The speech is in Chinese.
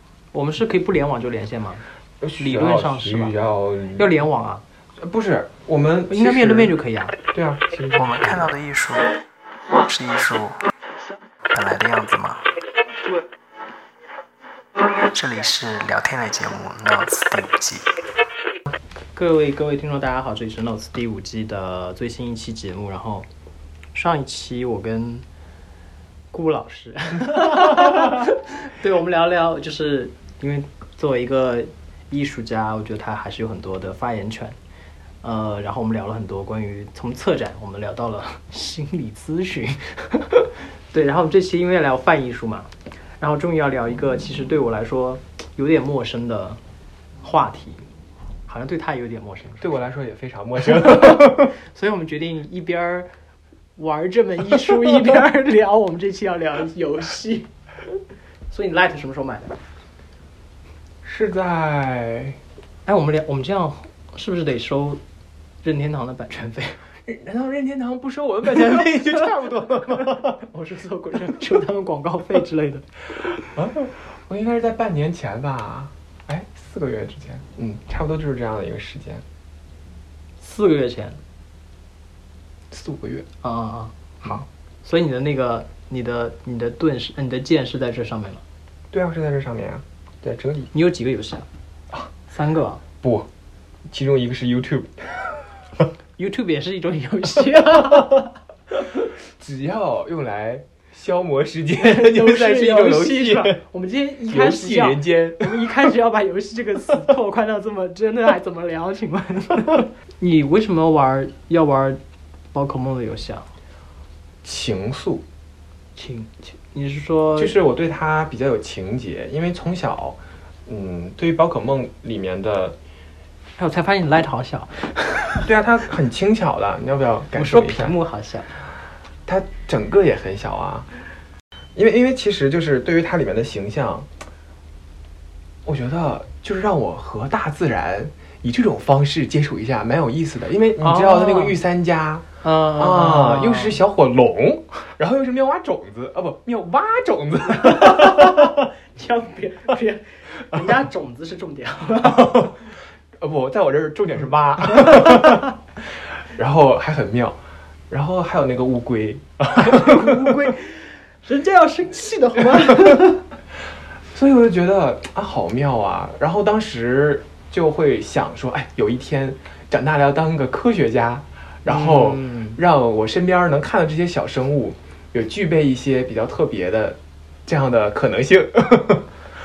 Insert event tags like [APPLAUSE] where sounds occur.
我们是可以不联网就连线吗？理理论上是吧需要呃要联网啊，不是我们应该面对面就就可以啊。对啊，其实我们看到的艺术是艺术本来的样子吗？这里是聊天类节目《Notes》第五季。各位各位听众，大家好，这里是 Notes 第五季的最新一期节目。然后上一期我跟顾老师， [LAUGHS] 对我们聊聊，就是因为作为一个艺术家，我觉得他还是有很多的发言权。呃，然后我们聊了很多关于从策展，我们聊到了心理咨询， [LAUGHS] 对，然后我们这期因为聊泛艺术嘛，然后终于要聊一个其实对我来说有点陌生的话题，好像对他也有点陌生， [LAUGHS] 对我来说也非常陌生。 [LAUGHS] 所以我们决定一边儿玩这门艺术，一边儿聊我们这期要聊游戏。 [LAUGHS] 所以你 Light 什么时候买的？是在哎，我们聊，我们这样是不是得收任天堂的版 [LAUGHS] 权费？难道任天堂不收我们版权费就差不多了吗？ [LAUGHS] 我是做过收他们广告费之类的。 [LAUGHS] 啊，我应该是在半年前吧，哎，四个月之前，嗯，差不多就是这样的一个时间，四个月前四五个月。啊啊啊！好，所以你的那个、你的、你的盾是、呃你的剑是在这上面了。对啊，是在这上面啊，在这里你有几个游戏啊？三个啊吧。不，其中一个是 YouTube， YouTube 也是一种游戏 [LAUGHS] 啊，只要用来消磨时 [LAUGHS] 间，就算是一种游戏戏 [LAUGHS] 是吧。我们今天一游开始戏要人间，我们一开始要把游戏这个词 [LAUGHS] 拓宽到这么真的，还怎么聊？请问 [LAUGHS] 你为什么玩要玩宝可梦的游戏啊？情愫，请，请你是说就是我对它比较有情节，因为从小，嗯，对于宝可梦里面的，哎，我才发现你 light 好小，对啊，它很轻巧的，你要不要我感说受一下屏？幕好小，它整个也很小啊，因为因为其实就是对于它里面的形象，我觉得就是让我和大自然以这种方式接触一下，蛮有意思的。因为你知道它那哦个御三家、啊啊，又 [LAUGHS] 是小火龙，然后又是妙蛙种子啊，不妙蛙种子， [LAUGHS] 啊要别别， [LAUGHS] 人家种子是重点，啊呃不，在我这儿重点是 [LAUGHS] 蛙，然后还很妙，然后还有那个乌龟，乌龟，人家要生气的好吗？ [LAUGHS] 所以我就觉得啊，好妙啊！然后当时就会想说，哎，有一天长大了要当个科学家，然后嗯让我身边能看到这些小生物有具备一些比较特别的这样的可能性。 [LAUGHS]